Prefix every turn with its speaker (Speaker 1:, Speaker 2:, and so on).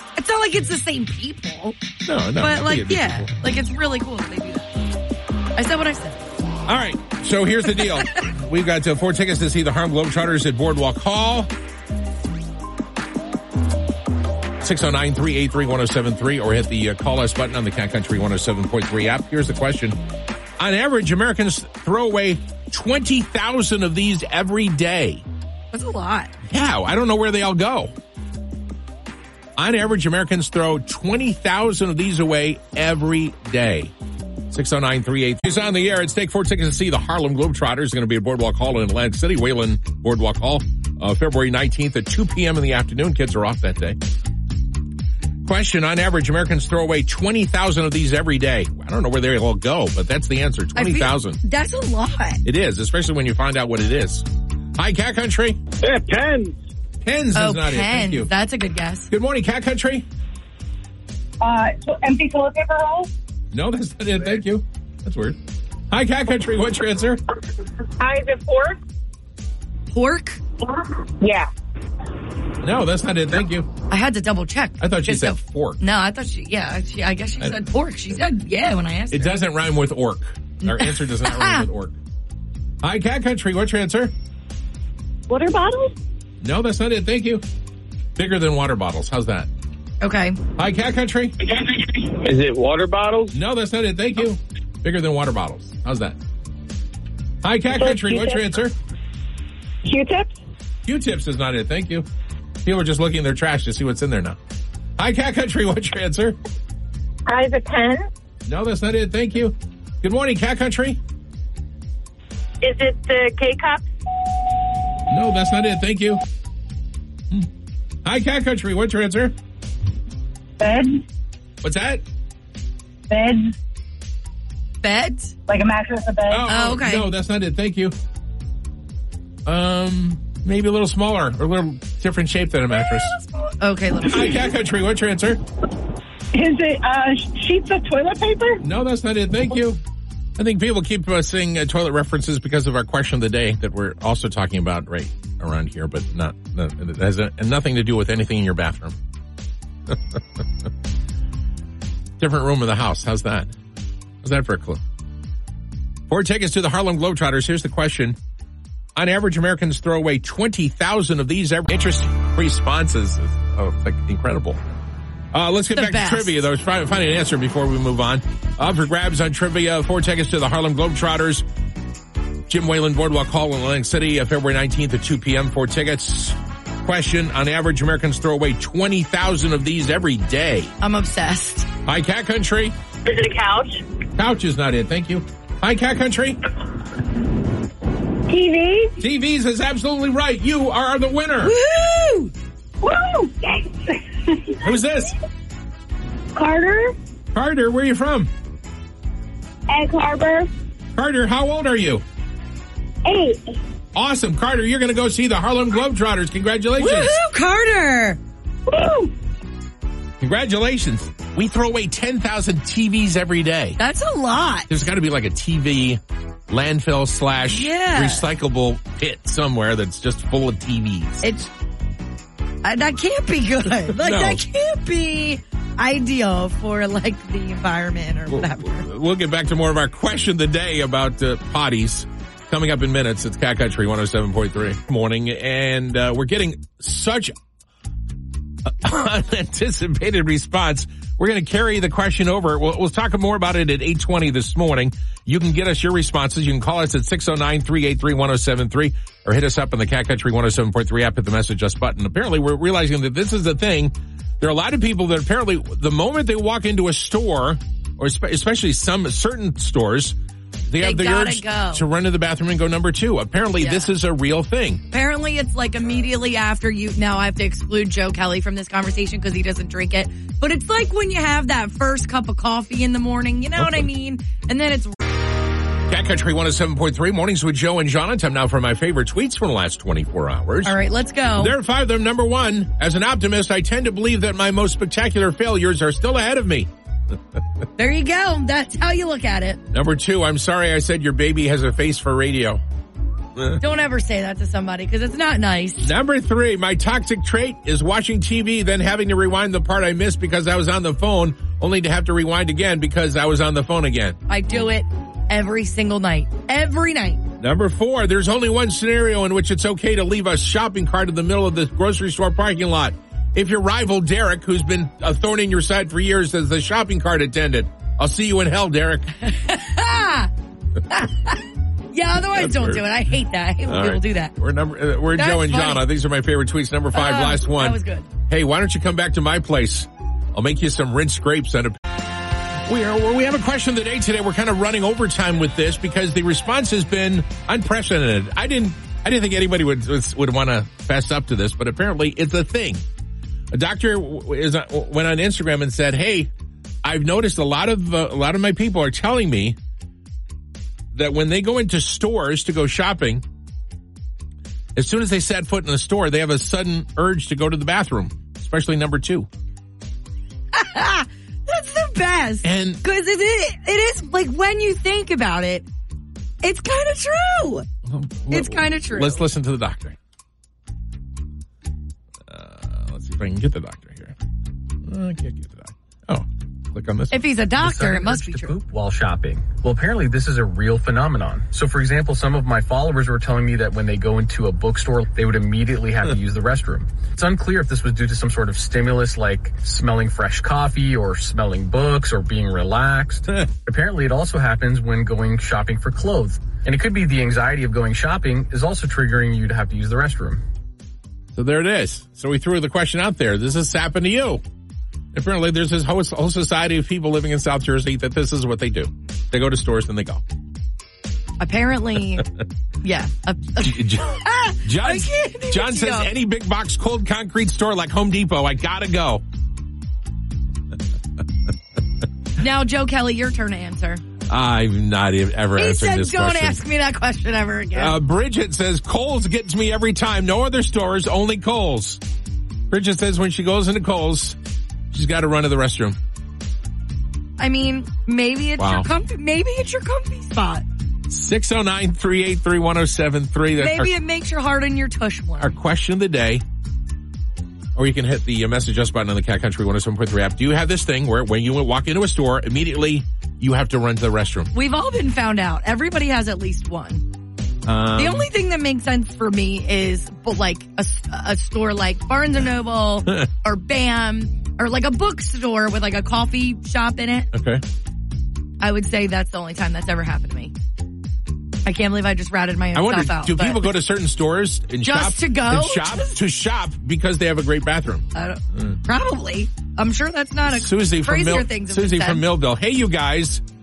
Speaker 1: It's not like it's the same people,
Speaker 2: No, no. I think
Speaker 1: but like
Speaker 2: it'd be
Speaker 1: yeah,
Speaker 2: cool.
Speaker 1: like it's really cool that they do that. I said what I said.
Speaker 2: All right. So here's the deal. We've got uh, four tickets to see the Harlem Globetrotters at Boardwalk Hall. 609-383-1073 or hit the uh, call us button on the Cat Country 107.3 app. Here's the question. On average, Americans throw away 20,000 of these every day.
Speaker 1: That's a lot.
Speaker 2: How? I don't know where they all go. On average, Americans throw 20,000 of these away every day. 609-383 is on the air. It's take four tickets to see the Harlem Globetrotters. going to be at Boardwalk Hall in Atlantic City, Wayland Boardwalk Hall, uh, February 19th at 2 p.m. in the afternoon. Kids are off that day. Question, on average, Americans throw away 20,000 of these every day. I don't know where they all go, but that's the answer.
Speaker 1: I feel-
Speaker 2: 20,000.
Speaker 1: That's a lot.
Speaker 2: It is, especially when you find out what it is. Hi, Cat Country.
Speaker 3: Yeah, pens.
Speaker 2: Pens
Speaker 1: Oh,
Speaker 2: is not it. Thank
Speaker 1: pens.
Speaker 2: you.
Speaker 1: That's a good guess.
Speaker 2: Good morning, Cat Country.
Speaker 4: Uh, so empty toilet paper rolls.
Speaker 2: No, that's not it. Thank you. That's weird. Hi, Cat Country. What's your answer?
Speaker 4: Uh, is it pork?
Speaker 1: Pork?
Speaker 4: Yeah.
Speaker 2: No, that's not it. Thank you.
Speaker 1: I had to double check.
Speaker 2: I thought she
Speaker 1: Just
Speaker 2: said
Speaker 1: so-
Speaker 2: fork.
Speaker 1: No, I thought she, yeah, she, I guess she
Speaker 2: I-
Speaker 1: said pork. She said, yeah, when I asked
Speaker 2: It
Speaker 1: her.
Speaker 2: doesn't rhyme with orc. Our answer does not rhyme with orc. Hi, Cat Country. What's your answer?
Speaker 4: Water bottles?
Speaker 2: No, that's not it. Thank you. Bigger than water bottles. How's that?
Speaker 1: Okay.
Speaker 2: Hi, Cat Country.
Speaker 3: Is it water bottles?
Speaker 2: No, that's not it. Thank you. Bigger than water bottles. How's that? Hi, Cat
Speaker 4: Sure,
Speaker 2: Country. What's your
Speaker 4: Q-tips.
Speaker 2: answer?
Speaker 4: Q-tips?
Speaker 2: Q-tips is not it. Thank you. People are just looking in their trash to see what's in there now. Hi, Cat Country. What's your answer?
Speaker 4: Uh, is it pen?
Speaker 2: No, that's not it. Thank you. Good morning, Cat Country.
Speaker 4: Is it the K-cup?
Speaker 2: No, that's not it. Thank you. Hmm. Hi, Cat Country. What's your answer?
Speaker 4: Bed?
Speaker 2: What's that?
Speaker 4: Bed?
Speaker 1: Bed?
Speaker 4: Like a mattress, a bed?
Speaker 1: Oh, okay.
Speaker 2: No, that's not it. Thank you. Um, maybe a little smaller or a little different shape than a mattress.
Speaker 1: Okay, let me
Speaker 2: Hi, Cat Country. What's your answer?
Speaker 4: Is it uh, sheets of toilet paper?
Speaker 2: No, that's not it. Thank you. I think people keep uh, saying uh, toilet references because of our question of the day that we're also talking about right around here, but not, not it has uh nothing to do with anything in your bathroom. Different room of the house. How's that? How's that for a clue? Four tickets to the Harlem Globetrotters. Here's the question. On average, Americans throw away 20,000 of these every. Interesting responses. Oh, like incredible. Uh, let's get
Speaker 1: The
Speaker 2: back
Speaker 1: best.
Speaker 2: to trivia, though. Try find an answer before we move on. Up for grabs on trivia. Four tickets to the Harlem Globetrotters. Jim Whalen Boardwalk Hall in Atlantic City, uh, February 19th at 2 p.m. Four tickets. Question. On average, Americans throw away 20,000 of these every day.
Speaker 1: I'm obsessed.
Speaker 2: Hi, Cat Country.
Speaker 4: Is it a couch?
Speaker 2: Couch is not it. Thank you. Hi, Cat Country.
Speaker 4: TV?
Speaker 2: TVs is absolutely right. You are the winner.
Speaker 1: Woo!
Speaker 4: Woo! Yes!
Speaker 2: Who's this?
Speaker 4: Carter?
Speaker 2: Carter, where are you from?
Speaker 4: Egg Harbor?
Speaker 2: Carter, how old are you?
Speaker 4: Eight.
Speaker 2: Awesome. Carter, you're going to go see the Harlem Globetrotters. Congratulations.
Speaker 1: Woohoo, Carter!
Speaker 4: Woo!
Speaker 2: Congratulations. We throw away 10,000 TVs every day.
Speaker 1: That's a lot.
Speaker 2: There's got to be like a TV landfill slash
Speaker 1: Yeah.
Speaker 2: recyclable pit somewhere that's just full of TVs.
Speaker 1: It's I, that can't be good. Like
Speaker 2: No.
Speaker 1: that can't be ideal for like the environment or whatever.
Speaker 2: We'll get back to more of our question of the day about uh, potties coming up in minutes. It's Cat Country 107.3 morning, and uh, we're getting such unanticipated response. We're going to carry the question over. We'll, we'll talk more about it at 820 this morning. You can get us your responses. You can call us at 609-383-1073 or hit us up on the Cat Country 107.3 app at the message us button. Apparently we're realizing that this is a thing. There are a lot of people that apparently the moment they walk into a store or espe- especially some certain stores, they, have the
Speaker 1: gotta
Speaker 2: urge
Speaker 1: go.
Speaker 2: to run to the bathroom and go number two. Apparently
Speaker 1: Yeah.
Speaker 2: this is a real thing.
Speaker 1: Apparently, it's like immediately after you. Now I have to exclude Joe Kelly from this conversation because he doesn't drink it. But it's like when you have that first cup of coffee in the morning. You know what I mean? And then it's
Speaker 2: Cat Country 107.3 mornings with Joe and John. Time now for my favorite tweets from the last 24 hours.
Speaker 1: all right. Let's go.
Speaker 2: There are five of them. Number one, as an optimist, I tend to believe that my most spectacular failures are still ahead of me.
Speaker 1: There you go. That's how you look at it.
Speaker 2: Number two, I'm sorry I said your baby has a face for radio.
Speaker 1: Don't ever say that to somebody because it's not nice.
Speaker 2: Number three, my toxic trait is watching TV, then having to rewind the part I missed because I was on the phone, only to have to rewind again because I was on the phone again.
Speaker 1: I do it every single night. Every night.
Speaker 2: Number four, there's only one scenario in which it's okay to leave a shopping cart in the middle of the grocery store parking lot. If your rival Derek, who's been a thorn in your side for years as the shopping cart attendant, I'll see you in hell, Derek.
Speaker 1: Yeah, otherwise
Speaker 2: That's
Speaker 1: don't
Speaker 2: weird.
Speaker 1: do it. I hate that. I hate when
Speaker 2: All
Speaker 1: people
Speaker 2: right.
Speaker 1: do that.
Speaker 2: We're number, uh, we're
Speaker 1: That's
Speaker 2: Joe and
Speaker 1: funny.
Speaker 2: Jonna. These are my favorite tweets. Number five,
Speaker 1: Ah,
Speaker 2: last one.
Speaker 1: That was good.
Speaker 2: Hey, why don't you come back to my place? I'll make you some rinse scrapes and a We are, well, we have a question of the day today. We're kind of running overtime with this because the response has been unprecedented. I didn't, I didn't think anybody would would want to fess up to this, but apparently it's a thing. A doctor w- is went on Instagram and said, "Hey, I've noticed a lot of uh, a lot of my people are telling me that when they go into stores to go shopping, as soon as they set foot in the store, they have a sudden urge to go to the bathroom, especially number two.
Speaker 1: That's the best.
Speaker 2: And
Speaker 1: Because it, it, it is, like, when you think about it, it's kind of true. It's kinda true.
Speaker 2: Let's listen to the doctor. Uh, let's see if I can get the doctor here. Uh, I can't get the doctor. Oh, click on this.
Speaker 1: If he's a doctor,
Speaker 5: sudden
Speaker 1: it must
Speaker 5: urge
Speaker 1: be
Speaker 5: to
Speaker 1: true.
Speaker 5: poop while shopping. Well, apparently this is a real phenomenon. So, for example, some of my followers were telling me that when they go into a bookstore, they would immediately have to use the restroom. It's unclear if this was due to some sort of stimulus like smelling fresh coffee or smelling books or being relaxed. apparently it also happens when going shopping for clothes. And it could be the anxiety of going shopping is also triggering you to have to use the restroom.
Speaker 2: So there it is. So we threw the question out there. Does this happen to you? Apparently, there's this whole, whole society of people living in South Jersey that this is what they do. They go to stores, then they go.
Speaker 1: Apparently, yeah. Uh, uh,
Speaker 2: John,
Speaker 1: ah, I
Speaker 2: John
Speaker 1: can't even
Speaker 2: says
Speaker 1: deal.
Speaker 2: any big box cold concrete store like Home Depot, I gotta go.
Speaker 1: Now, Joe Kelly, your turn to answer.
Speaker 2: I'm not e- ever
Speaker 1: He
Speaker 2: answering
Speaker 1: said,
Speaker 2: this
Speaker 1: "Don't
Speaker 2: question.
Speaker 1: ask me that question ever again."
Speaker 2: Uh, Bridget says Kohl's gets me every time. No other stores, only Kohl's. Bridget says when she goes into Kohl's, she's got to run to the restroom.
Speaker 1: I mean, maybe it's
Speaker 2: Wow.
Speaker 1: your comfy, maybe it's your comfy spot.
Speaker 2: 609-383-1073. That's
Speaker 1: Maybe
Speaker 2: our,
Speaker 1: it makes your heart and your tush warm.
Speaker 2: our question of the day. Or you can hit the uh, message us button on the Cat Country 107.3 app. Do you have this thing where when you walk into a store, immediately you have to run to the restroom?
Speaker 1: We've all been found out. Everybody has at least one.
Speaker 2: Um,
Speaker 1: the only thing that makes sense for me is, but like a, s- a store like Barnes and Noble or BAM or like a bookstore with like a coffee shop in it.
Speaker 2: Okay.
Speaker 1: I would say that's the only time that's ever happened to me. I can't believe I just routed my own
Speaker 2: I wonder,
Speaker 1: stuff out.
Speaker 2: do
Speaker 1: but
Speaker 2: people go to certain stores and
Speaker 1: Just
Speaker 2: shop
Speaker 1: to go?
Speaker 2: and shop to shop because they have a great bathroom?
Speaker 1: I don't- Probably. I'm sure that's not a
Speaker 2: Susie from
Speaker 1: crazier
Speaker 2: Mil-
Speaker 1: things. have been
Speaker 2: Susie
Speaker 1: said.
Speaker 2: from Millville. Hey, you guys.